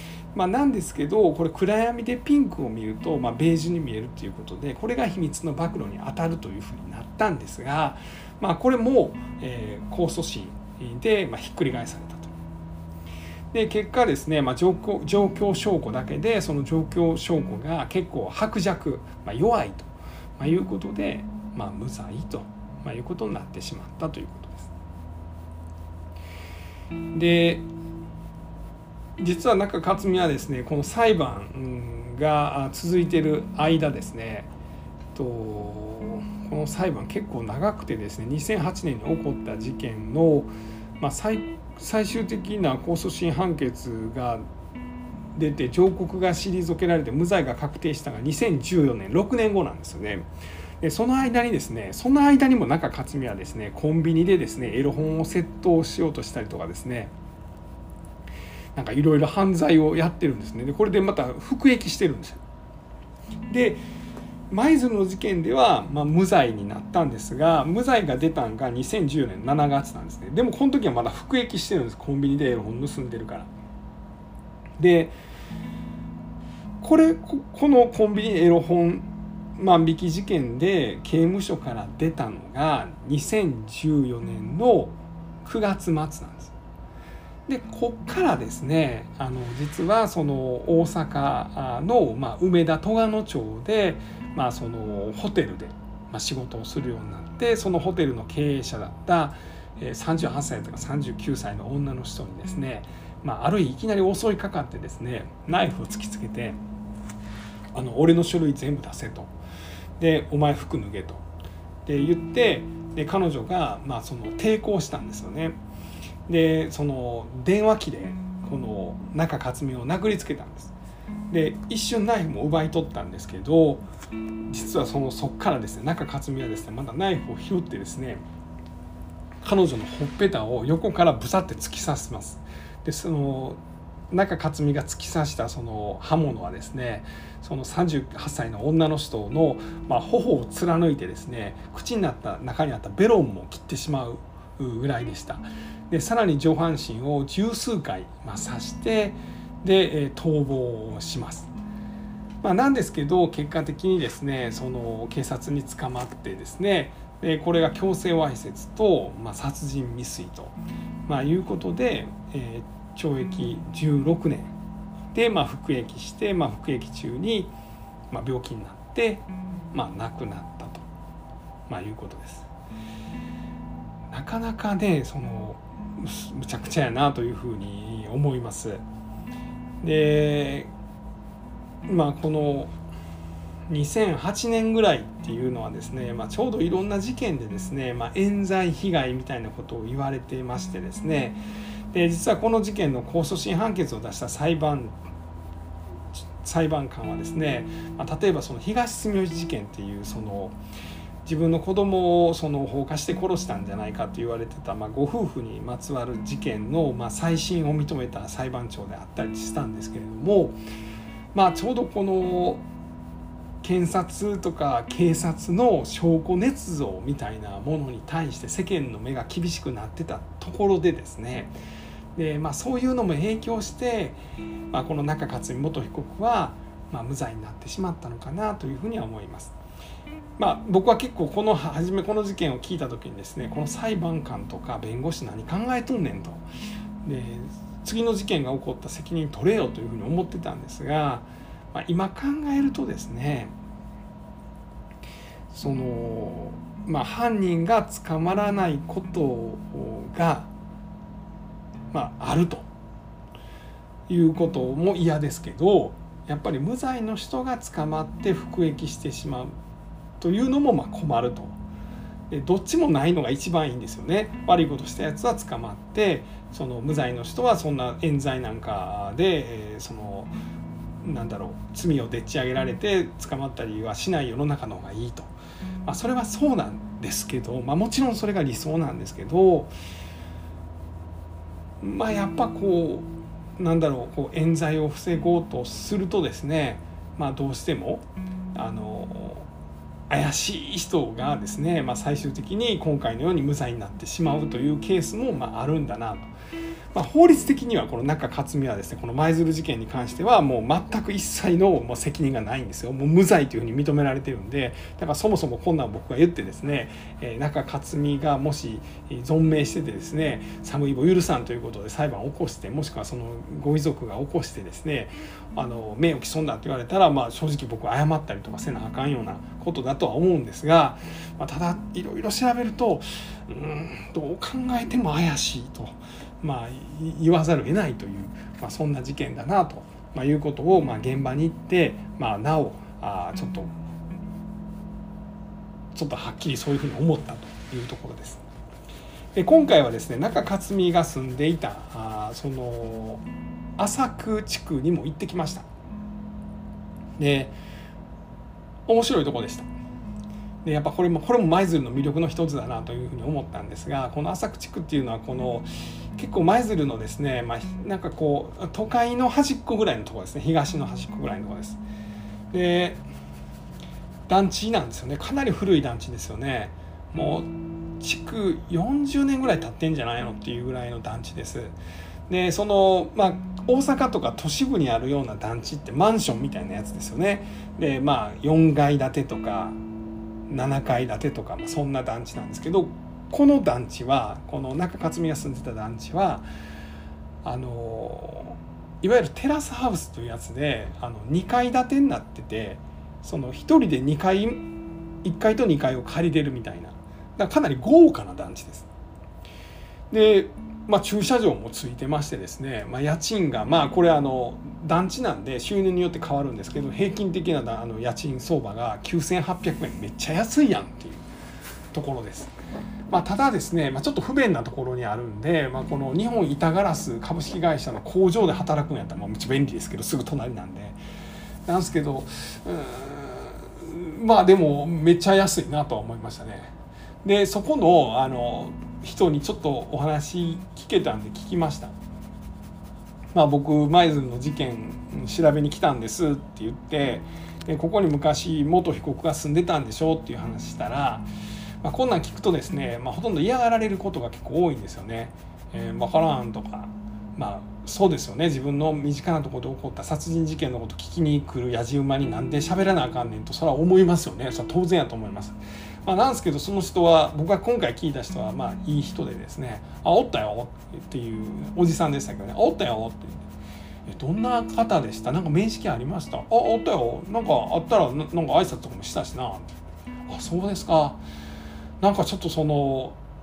まあ、なんですけどこれ暗闇でピンクを見ると、まあ、ベージュに見えるということでこれが秘密の暴露に当たるというふうになったんですが、まあ、これも、えー、控訴審で、まあ、ひっくり返されたと。で結果ですね、まあ、状況状況証拠だけでその状況証拠が結構薄弱、まあ、弱いと、まあ、いうことで、まあ、無罪と、まあ、いうことになってしまったということで実は中克美はですねこの裁判が続いている間ですねとこの裁判結構長くてですね2008年に起こった事件の、まあ、最最終的な控訴審判決が出て上告が退けられて無罪が確定したのが2014年6年後なんですよね。でその間にですねその間にも中克美はですねコンビニでですねエロ本を窃盗しようとしたりとかですねなんかいろいろ犯罪をやってるんですね。でこれでまた服役してるんですよ。で舞鶴の事件では、まあ、無罪になったんですが無罪が出たんが2010年7月なんですね。でもこの時はまだ服役してるんです。コンビニでエロ本盗んでるから。でこれこのコンビニエロ本万引き事件で刑務所から出たのが2014年の9月末なんです。でこっからですねあの実はその大阪の、まあ、梅田戸賀野町で、まあ、そのホテルで、まあ、仕事をするようになってそのホテルの経営者だった38歳とか39歳の女の人にですね、まあ、ある日いきなり襲いかかってですねナイフを突きつけて「あの俺の書類全部出せ」と。で「お前服脱げ」と。で言ってで彼女が、まあ、その抵抗したんですよね。でその電話機でこの中克美を殴りつけたんです。で一瞬ナイフも奪い取ったんですけど実はそのそっからですね中克美はですねまだナイフを拾ってですね彼女のほっぺたを横からブサって突き刺します。でその中克美が突き刺したその刃物はですねその38歳の女の人の、まあ、頬を貫いてですね口になった中にあったベロンも切ってしまうぐらいでした。でさらに上半身を十数回、まあ、刺してで逃亡します、まあ、なんですけど結果的にですねその警察に捕まってですねでこれが強制わいせつと、まあ、殺人未遂と、まあ、いうことで、えー、懲役16年で、まあ、服役して、まあ、服役中に、まあ、病気になって、まあ、亡くなったと、まあ、いうことです。なかなかねそのむちゃくちゃやなというふうに思います。でまあこの2008年ぐらいっていうのはですね、まあ、ちょうどいろんな事件でですね、まあ、冤罪被害みたいなことを言われていましてですねで実はこの事件の控訴審判決を出した裁判裁判官はですね、まあ、例えばその東住吉事件っていうその自分の子供をその放火して殺したんじゃないかと言われてた、まあ、ご夫婦にまつわる事件の、まあ、再審を認めた裁判長であったりしたんですけれども、まあ、ちょうどこの検察とか警察の証拠捏造みたいなものに対して世間の目が厳しくなってたところでですねで、まあ、そういうのも影響して、まあ、この中克美元被告は、まあ、無罪になってしまったのかなというふうには思います。まあ、僕は結構この初めこの事件を聞いた時にですねこの裁判官とか弁護士何考えとんねんとで次の事件が起こった責任取れよというふうに思ってたんですが、まあ、今考えるとですねそのまあ犯人が捕まらないことが、まあ、あるということも嫌ですけどやっぱり無罪の人が捕まって服役してしまうというのもま困ると。どっちもないのが一番いいんですよね悪いことしたやつは捕まってその無罪の人はそんな冤罪なんかで、え、そのなんだろう罪をでっち上げられて捕まったりはしない世の中の方がいいと、まあ、それはそうなんですけど、まあ、もちろんそれが理想なんですけどまあやっぱこうなんだろうこう冤罪を防ごうとするとですねまあどうしてもあの怪しい人がですね、まあ、最終的に今回のように無罪になってしまうというケースもまああるんだなと。まあ、法律的にはこの中克美はですねこの舞鶴事件に関してはもう全く一切のもう責任がないんですよもう無罪というふうに認められてるんでだからそもそもこんなん僕が言ってですね、えー、中克美がもし存命しててですね寒いぼ許さんということで裁判を起こしてもしくはそのご遺族が起こしてですねあの名誉毀損だって言われたら、まあ、正直僕謝ったりとかせなあかんようなことだとは思うんですが、まあ、ただいろいろ調べるとうんどう考えても怪しいと。まあ、言わざるを得ないという、まあ、そんな事件だなと、まあ、いうことを、まあ、現場に行って、まあ、なおあちょっとちょっとはっきりそういうふうに思ったというところです。で今回はですね中克美が住んでいたあその浅久地区にも行ってきました。で面白いとこでした。でやっぱこれもこれも舞鶴の魅力の一つだなというふうに思ったんですがこの浅久地区っていうのはこの結構舞鶴のですね、まあ、なんかこう都会の端っこぐらいのとこですね東の端っこぐらいのとこです。で団地なんですよねかなり古い団地ですよねもう築40年ぐらい経ってんじゃないのっていうぐらいの団地です。でそのまあ大阪とか都市部にあるような団地ってマンションみたいなやつですよね。でまあ4階建てとか7階建てとか、まあ、そんな団地なんですけどこの団地はこの中克美が住んでた団地はあのいわゆるテラスハウスというやつであの2階建てになっててその1人で2階1階と2階を借りれるみたいなだかなり豪華な団地です。で、まあ、駐車場もついてましてですね、まあ、家賃がまあこれあの団地なんで収入によって変わるんですけど平均的なあの家賃相場が9800円めっちゃ安いやんっていうところです。まあ、ただですね、まあ、ちょっと不便なところにあるんで、まあ、この日本板ガラス株式会社の工場で働くんやったらまあめっちゃ便利ですけどすぐ隣なんでなんですけどまあでもめっちゃ安いなとは思いましたね。でそこのあの人にちょっとお話聞けたんで聞きました。まあ、僕舞鶴の事件調べに来たんですって言ってでここに昔元被告が住んでたんでしょうっていう話したらまあ、こんなん聞くとですね、まあ、ほとんど嫌がられることが結構多いんですよね。えー、分からんとか。まあそうですよね。自分の身近なところで起こった殺人事件のこと聞きに来るやじ馬になんで喋らなあかんねんとそれは思いますよね。それは当然やと思います。まあ、なんですけどその人は僕が今回聞いた人はまあいい人でですね「あおったよ」っていうおじさんでしたけどね「あおったよ」ってえどんな方でした？なんか面識ありました？あおったよ。なんかあったらなんか挨拶とかもしたしな。あそうですか。なんかちょっとその